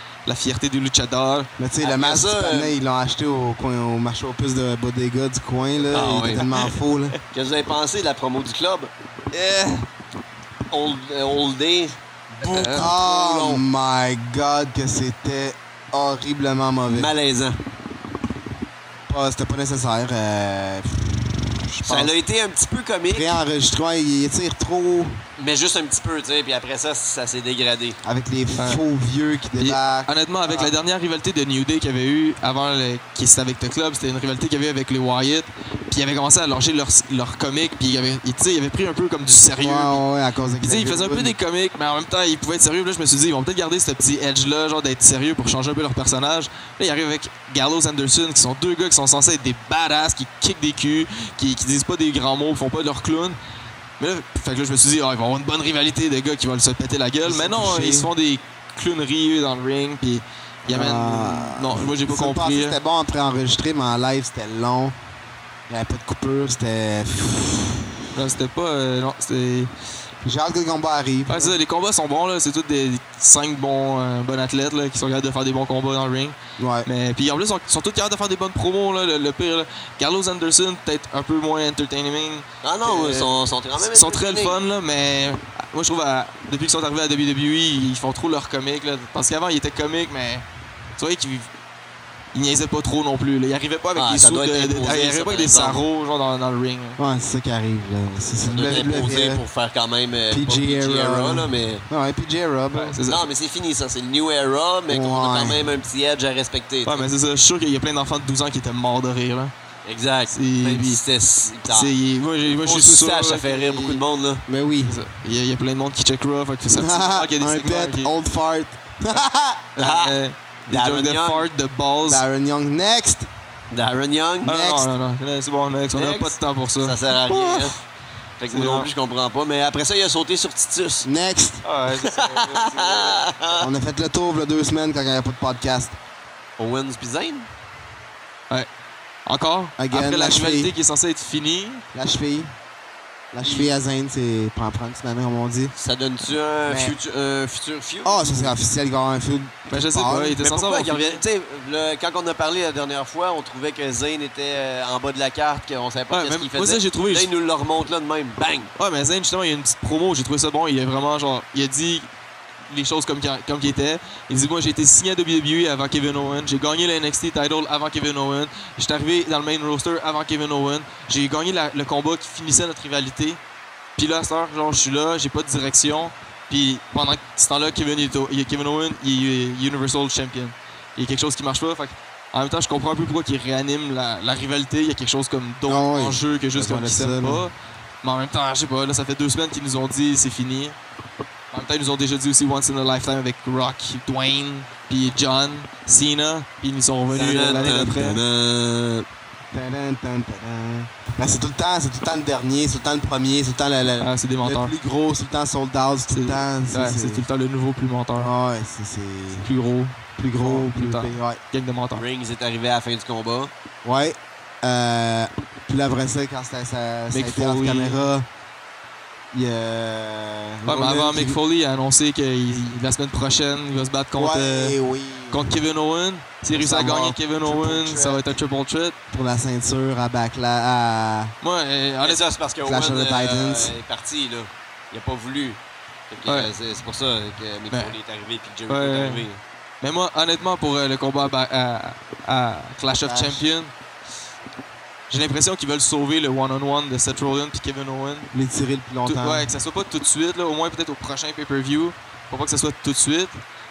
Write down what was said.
la fierté du luchador. Mais tu sais, Après le masque, ça, du euh, panais, ils l'ont acheté au, coin, au marché aux puces de Bodega du coin. Là. Ah, il ouais. était tellement faux. Là. Qu'est-ce que vous avez pensé de la promo du club? Eh, Old, euh, old Day. Beaucoup trop Oh long. my god, que c'était horriblement mauvais. Malaisant. Pas- C'était pas nécessaire. euh, pff, je Ça pense. l'a été un petit peu comique, Réenregistrement, il tire trop mais juste un petit peu, tu sais. Puis après ça, ça s'est dégradé. avec les Ouais. faux vieux qui Puis, débarquent. honnêtement, avec Ah. la dernière rivalité de New Day qu'il y avait eu avant le- qui c'était avec le club, c'était une rivalité qu'il y avait eu avec les Wyatt. Puis ils avaient commencé à lâcher leur, leur comique, puis ils avaient, ils- tu sais, ils avaient pris un peu comme du Ouais, sérieux. ouais, ouais, à cause de Puis tu sais, ils faisaient un peu des comiques, mais en même temps, ils pouvaient être sérieux. Puis Là, je me suis dit, ils vont peut-être garder ce petit edge-là, genre d'être sérieux pour changer un peu leur personnage. Là, ils arrivent avec Gallows Anderson, qui sont deux gars qui sont censés être des badass, qui kick des culs, qui, qui disent pas des grands mots, font pas de leur clown. Mais là, fait que là, je me suis dit, ah, ils vont avoir une bonne rivalité de gars qui vont se péter la gueule. Ils Mais sont non, touchés. ils se font des clowneries eux, dans le ring, puis ils amènent. Ah. Non, moi, j'ai pas Ça me passait, compris. C'était bon après enregistrer, mais en live, c'était long. Il n'y avait pas de coupure, c'était. Là, C'était pas. euh, non, c'était. J'ai hâte que le combat arrive. Ouais, Ah, c'est ça, les combats sont bons, là. C'est tous des 5 bons, euh, bons athlètes là, qui sont capables de faire des bons combats dans le ring. Ouais. Mais puis en plus, ils sont, ils sont tous capables de faire des bonnes promos. Là, le, le pire, là. Carlos Anderson, peut-être un peu moins entertaining. Non, Ah non, Euh, ils sont, sont quand même. Ils sont très le fun, là, mais ah, moi je trouve, à- depuis qu'ils sont arrivés à E, WWE, ils font trop leur comique. Là, parce qu'avant, ils étaient comiques, mais tu vois qu'ils il niaisait pas trop non plus. là. Il arrivait pas avec Ah, des ça sous doit de, être de- imposé, il ça, arrivait pas par avec des exemple. sarraux genre dans, dans le ring. là. Ouais, c'est ça qui arrive. Là. C'est, c'est de le- le- l'imposer le- pour faire quand même euh, PG pas PG era, era, ouais. là, mais Ouais, PJ Rob. Ouais, c'est ça. non mais c'est fini ça c'est le new era mais qu'on a quand Ouais. même un petit edge à respecter Ouais, mais c'est ça. Je suis sûr qu'il y a plein d'enfants de 12 ans qui étaient morts de rire. Là. exact C'est- même si c'était si- C'est- moi, j'ai- moi, je Au suis sûr. sous-stache, ça fait rire que- beaucoup de monde là Mais oui. C'est ça. Il y, a- il y a plein de monde qui checkera. Fait que ça Ah, ah, qu'il y a des un segments pet, qui- old fart. Euh, Ah, des Darren jokes de Young. fart, de balls. Darren Young, next! Darren Young Ah, Next. non, non, non, non, c'est bon, next. On n'a Next. pas de temps pour ça. ça sert à rien Ouf. hein. fait que C'est moi non long. plus je comprends pas mais après ça il a sauté sur Titus Next! Ah, ouais, c'est ça. Ah. On a fait le tour il y a deux semaines quand il n'y avait pas de podcast. Owens puis Zayn Encore. Again, Après la la rivalité cheville. qui est censée être finie. La cheville. La cheville à Zane, c'est pas en prendre cette année, comme on dit. ça donne-tu un Mais- futur un futur feud Ah, ça c'est officiel qu'il va y avoir un feud. Ben, je sais Ah, pas, il était Mais censé pourquoi avoir qu'il fini. revienne- tu sais, le- quand on a parlé la dernière fois, on trouvait que Zayn était euh, en bas de la carte, qu'on savait pas Ouais, ce même- qu'il faisait. moi, ça, j'ai trouvé. Là, il nous le remonte là de même. Bang! Ouais, mais Zayn, justement, il y a une petite promo, j'ai trouvé ça bon. Il a vraiment, genre, il a dit les choses comme qu'il comme qu'il était. Il dit Moi, j'ai été signé à WWE avant Kevin Owen. J'ai gagné le NXT title avant Kevin Owen. J'étais arrivé dans le main roster avant Kevin Owen. J'ai gagné la- le combat qui finissait notre rivalité. Puis là, à cette heure, genre, je suis là, j'ai pas de direction. Puis pendant ce temps-là, Kevin, il est au- il est- Kevin Owen, il est Universal Champion. Il y a quelque chose qui marche pas. Fait que, en même temps, je comprends un peu pourquoi il réanime la, la rivalité. Il y a quelque chose comme d'autre Ah oui. en jeu que juste Besoin comme de qu'ils ça, s'aiment là. pas. Mais en même temps, je sais pas, là, ça fait deux semaines qu'ils nous ont dit c'est fini. En même temps, ils nous ont déjà dit aussi Once in a Lifetime avec Rock, Dwayne, puis John, Cena, puis ils nous sont revenus euh, l'année d'après. Tadam. Tadam, tadam, tadam. Ben, c'est tout le temps, c'est tout le temps le dernier, c'est tout le temps le premier, c'est tout le temps le, le- Ah, c'est des le menteurs. plus gros, c'est tout le temps sold out, c'est tout le C'est- temps. Ouais, c'est tout le temps le nouveau plus menteur. Ah, ouais, c'est, c'est Plus gros, plus gros, Tout plus le temps. pire, ouais. gang de menteurs. Rings est arrivé à la fin du combat. Ouais. Euh, puis là, après ça, quand c'était ça, ça a Mick été hors Foley. caméra, il y a. Ouais, mais avant, Rollins Mick qui- Foley a annoncé que il- la semaine prochaine, il va se battre contre, euh, Ouais, oui. contre Kevin Owen. S'il réussit à Ça va. gagner Kevin Triple Owen, threat. ça va être un triple threat. Pour la ceinture à Backlash. Moi, euh, Ah, honnêtement, ça, c'est parce que Clash Owen of the euh, Titans. est parti, là. Il a pas voulu. Fait que, Ouais. euh, C'est c'est pour ça que Mick Ben. Foley est arrivé puis Jericho Ouais, est ouais. arrivé. Mais moi, honnêtement, pour euh, le combat à, Ba- à- à Clash of Clash. Champions, j'ai l'impression qu'ils veulent sauver le one-on-one de Seth Rollins et Kevin Owen. L'étirer le plus Tout- longtemps. ouais, que ça soit pas tout de suite, là, au moins peut-être au prochain pay-per-view. Faut pas que ça soit tout de suite.